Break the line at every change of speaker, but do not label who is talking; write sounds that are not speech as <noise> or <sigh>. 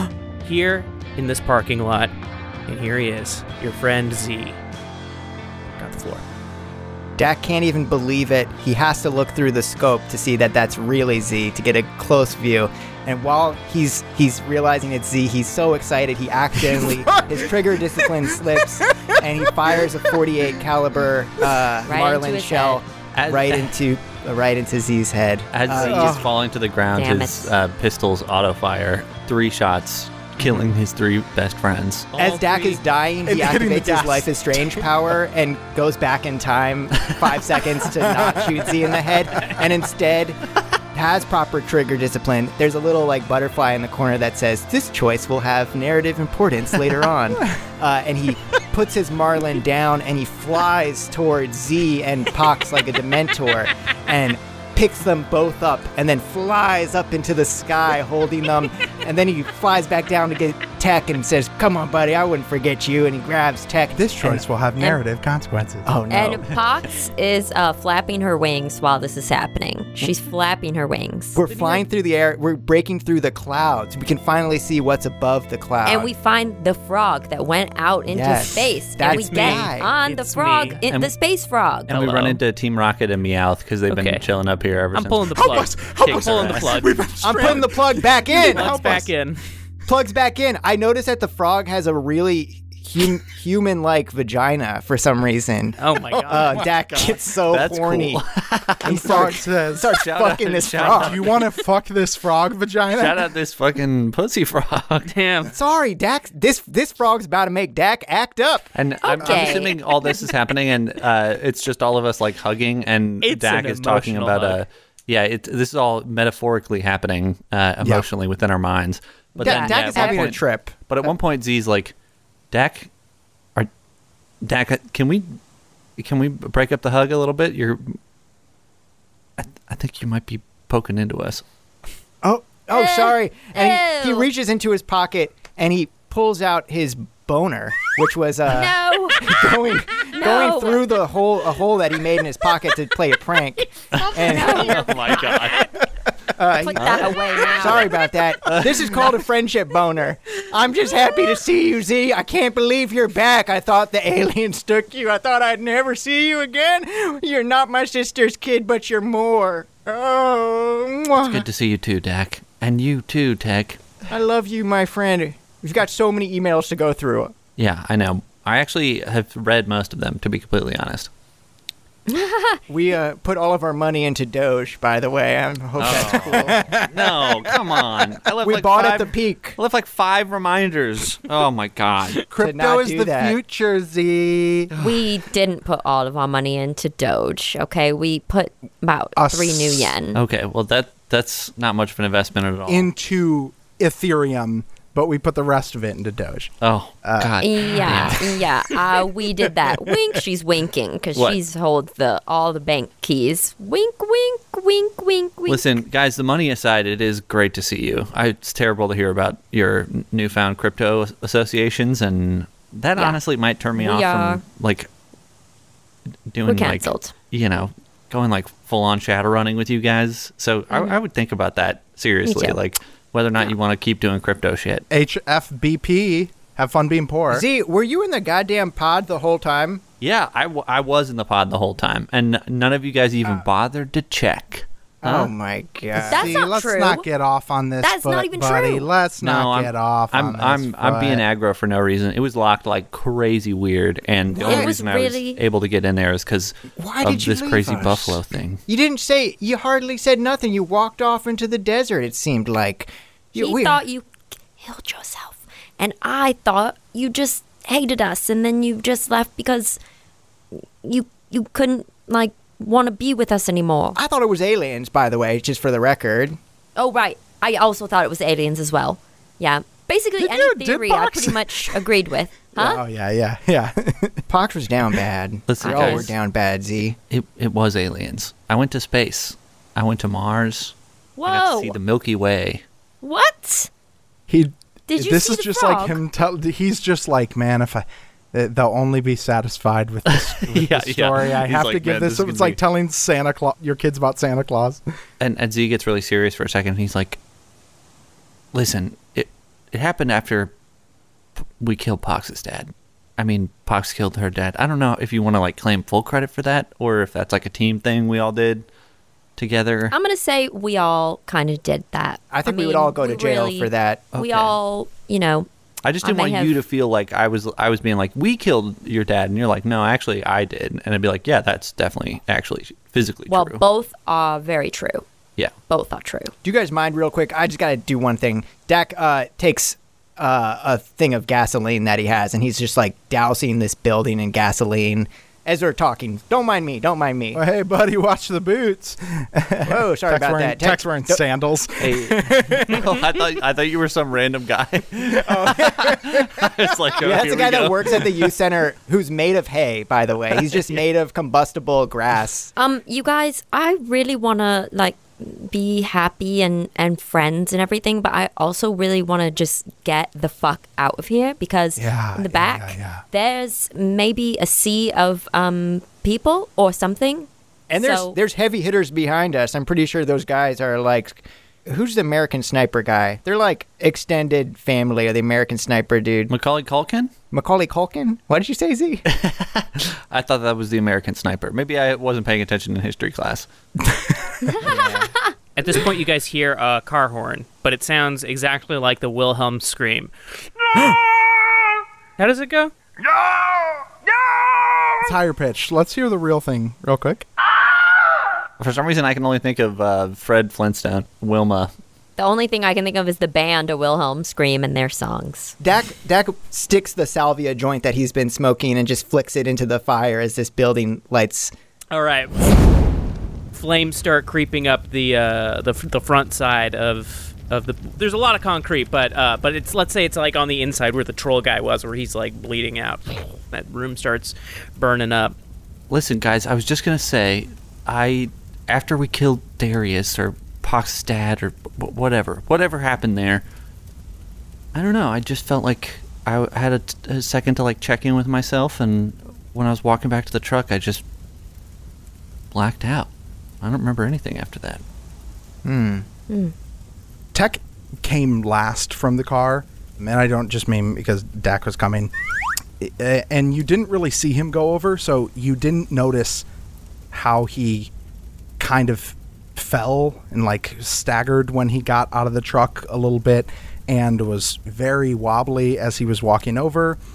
here in this parking lot. And here he is, your friend Z. Got the floor.
Dak can't even believe it. He has to look through the scope to see that that's really Z to get a close view. And while he's he's realizing it's Z, he's so excited he
<laughs>
accidentally his trigger discipline slips and he fires a 48 caliber uh,
Right into
Marlin
his
shell
As-
right into uh, right into Z's head.
<laughs> As
Uh,
he's falling to the ground,
Damn
his
it.
uh, pistols auto fire. Three shots, killing his three best friends.
Mm-hmm. As Dak is dying, he
And hitting the
activates his
gas.
life is strange power and goes back in time five seconds to not shoot Z in the head, and instead has proper trigger discipline. There's a little like butterfly in the corner that says this choice will have narrative importance later on, uh, and he puts his Marlin down and he flies towards Z and Pox like a Dementor, and picks them both up and then flies up into the sky holding them and then he flies back down to get tech and says come on buddy i wouldn't forget you and he grabs tech
This choice will have narrative consequences. <laughs>
oh no <laughs>
And Pox is uh, flapping her wings while this is happening. She's flapping her wings.
we're flying through the air we're breaking through the clouds we can finally see what's above the cloud
and we find the frog that went out into
Yes,
space. and
that's
we
me.
get on
It's
the frog,
me.
in,
And-
the space frog.
And we
Hello.
run into Team Rocket and Meowth because they've
Okay.
been chilling up here ever
I'm
since.
pulling the plug.
us, help
Okay,
us.
pulling the plug.
We've been
i'm putting the plug back in
Plug's
Help
back
us.
in.
plugs back in i notice that the frog has a really hum- human-like vagina for some reason
Oh my god.
uh, Dak gets so
That's
horny.
cool.
<laughs> he
frog
starts,
says,
starts
Shout
fucking
out-
this
shout
frog.
Do you want to fuck this frog vagina?
Shout out this fucking pussy frog.
Damn.
Sorry, Dak. This this frog's about to make Dak act up.
<laughs> And I'm, I'm
Okay.
assuming all this is happening, and uh, it's just all of us like hugging, and
It's
Dak
an
is talking
emotional
about
hug.
a yeah. It, this is all metaphorically happening uh, emotionally within our minds. But
Dak,
then,
Dak
yeah,
is
at one
having
point-
a trip.
But at one point, Z's like, Dak, are Dak? Can we can we break up the hug a little bit? You're, I, I think you might be poking into us.
Oh, oh, sorry. And he, he
ew.
reaches into his pocket and he pulls out his boner, which was uh,
<laughs>
no,
<laughs>
<laughs>
going
No.
going through the hole a hole that he made in his pocket to play a
<laughs>
prank. And
Oh my god!
uh,
put that away now.
Sorry about that. This is called a friendship boner. I'm just happy to see you, Z. I can't believe you're back. I thought the aliens took you. I thought I'd never see you again. You're not my sister's kid, but you're more. Oh, mwah.
Good to see you too, Dak, and you too, Tech.
I love you, my friend. We've got so many emails to go through.
Yeah, I know. I actually have read most of them, to be completely honest.
We uh, put all of our money into Doge, by the way. I
Oh.
hope that's cool.
No, come on. I left
We
like
bought
five,
at the peak.
I left like five reminders. Oh my god.
Crypto
not
is
do
the
that.
future, Z.
We didn't put all of our money into Doge, okay? We put about
Us.
three new yen.
Okay, well that that's not much of an investment at all.
Into Ethereum, but we put the rest of it into Doge.
oh
Uh,
god.
Yeah, yeah. Uh, we did that. Wink, she's winking because
What?
she's holds the all the bank keys. Wink, wink, wink, wink, wink.
Listen, guys, the money aside, it is great to see you. I, it's terrible to hear about your n- newfound crypto associations and that
Yeah.
honestly might turn me
We
off
are-
from like doing
We're
like
canceled.
you know, going like full on shadow running with you guys. So I, I would think about that seriously,
Mm-hmm. too.
like whether or not you want to keep doing crypto shit.
HFBP. Have fun being poor.
Z, were you in the goddamn pod the whole time?
Yeah, I, w- I was in the pod the whole time, and n- none of you guys even
Uh.
bothered to check.
Oh my god.
That's
See,
not
let's
true.
not get off on this.
That's not
foot,
even
buddy.
true.
Let's
No,
not
I'm,
get off.
I'm
on this
I'm I'm being
foot.
aggro for no reason. It was locked like crazy weird, and the
It
only
was
reason I
really-
was able to get in there is because
Why
of
did you
this
leave
crazy
us?
buffalo thing.
You didn't say. You hardly said nothing. You walked off into the desert. It seemed like. You,
He
we-
thought you killed yourself, and I thought you just hated us, and then you just left because you you couldn't like want to be with us anymore.
I thought it was aliens, by the way, just for the record.
Oh right, I also thought it was aliens as well. Yeah, basically
Did you
any
have dip
theory I
box?
pretty much agreed with.
<laughs>
Oh
Huh?
yeah, yeah, yeah.
Pox was down bad.
Listen,
we all
guys.
were down bad. Z.
It it was aliens. I went to space. I went to Mars. I got to see
Whoa!
the Milky Way.
What?
he.
Did you
this
see
is
the
just
frog?
like him. Tell, he's just like, man, if I, th- they'll only be satisfied with
<laughs>
this, with
Yeah,
this
yeah.
story. I
He's
have to
like,
give
"Man,
this.
this is
It's
gonna
like
be-"
telling Santa Claus your kids about Santa Claus. <laughs>
and, and Z gets really serious for a second. He's like, "Listen, it it happened after p- we killed Pox's dad. I mean, Pox killed her dad. I don't know if you want to like claim full credit for that or if that's like a team thing we all did together.
I'm gonna say we all kind of did that.
I think we would all go to jail for that.
We
Okay.
all, you know,
I just
I
didn't
may
want
have-
you to feel like I was I was being like we killed your dad and you're like no actually I did and I'd be like yeah that's definitely actually physically
well,
true.
both are very true.
yeah.
Both are true.
Do you guys mind real quick? I just gotta do one thing. Dak uh, takes uh, a thing of gasoline that he has, and he's just like dousing this building in gasoline as we're talking. Don't mind me. Don't mind
<laughs>
me.
Well, hey, buddy, watch the boots.
Oh, sorry
Tex
about
wearing,
that.
Tex wearing
<laughs>
sandals.
<laughs> Hey, oh, I thought I thought you were some random guy.
<laughs>
<laughs> it's like oh,
Oh. Yeah, that's
here
the
we
guy
go.
that works at the youth
<laughs>
center who's made of hay, by the way. He's just made of combustible grass.
Um, you guys, I really want to like be happy and and friends and everything, but I also really want to just get the fuck out of here because
Yeah,
in the
yeah,
back
yeah, yeah.
there's maybe a sea of um people or something.
And there's
So-
there's heavy hitters behind us. I'm pretty sure those guys are like who's the American sniper guy? They're like extended family of the American sniper dude.
Macaulay Culkin.
Macaulay Culkin? What did you say, Z?
I thought that was the American Sniper. Maybe I wasn't paying attention in history class.
At this point, you guys hear a car horn, but it sounds exactly like the Wilhelm scream. How does it go?
It's higher pitched. Let's hear the real thing real quick.
For some reason, I can only think of uh, Fred Flintstone, Wilma.
The only thing I can think of is the band A Wilhelm Scream and their songs.
Dak Dak sticks the salvia joint that he's been smoking and just flicks it into the fire as this building lights.
All right. Flames start creeping up the uh, the f- the front side of of the. There's a lot of concrete, but uh, but it's let's say it's like on the inside where the troll guy was, where he's like bleeding out. That room starts burning up.
Listen, guys, I was just gonna say, I after we killed Darius or Pox's dad or wh- whatever, whatever happened there, I don't know. I just felt like I w- had a, t- a second to like check in with myself, and when I was walking back to the truck, I just blacked out. I don't remember anything after that.
Tech came last from the car, and I don't just mean because Dak was coming. Uh, And you didn't really see him go over, so you didn't notice how he kind of fell and like staggered when he got out of the truck a little bit and was very wobbly as he was walking over.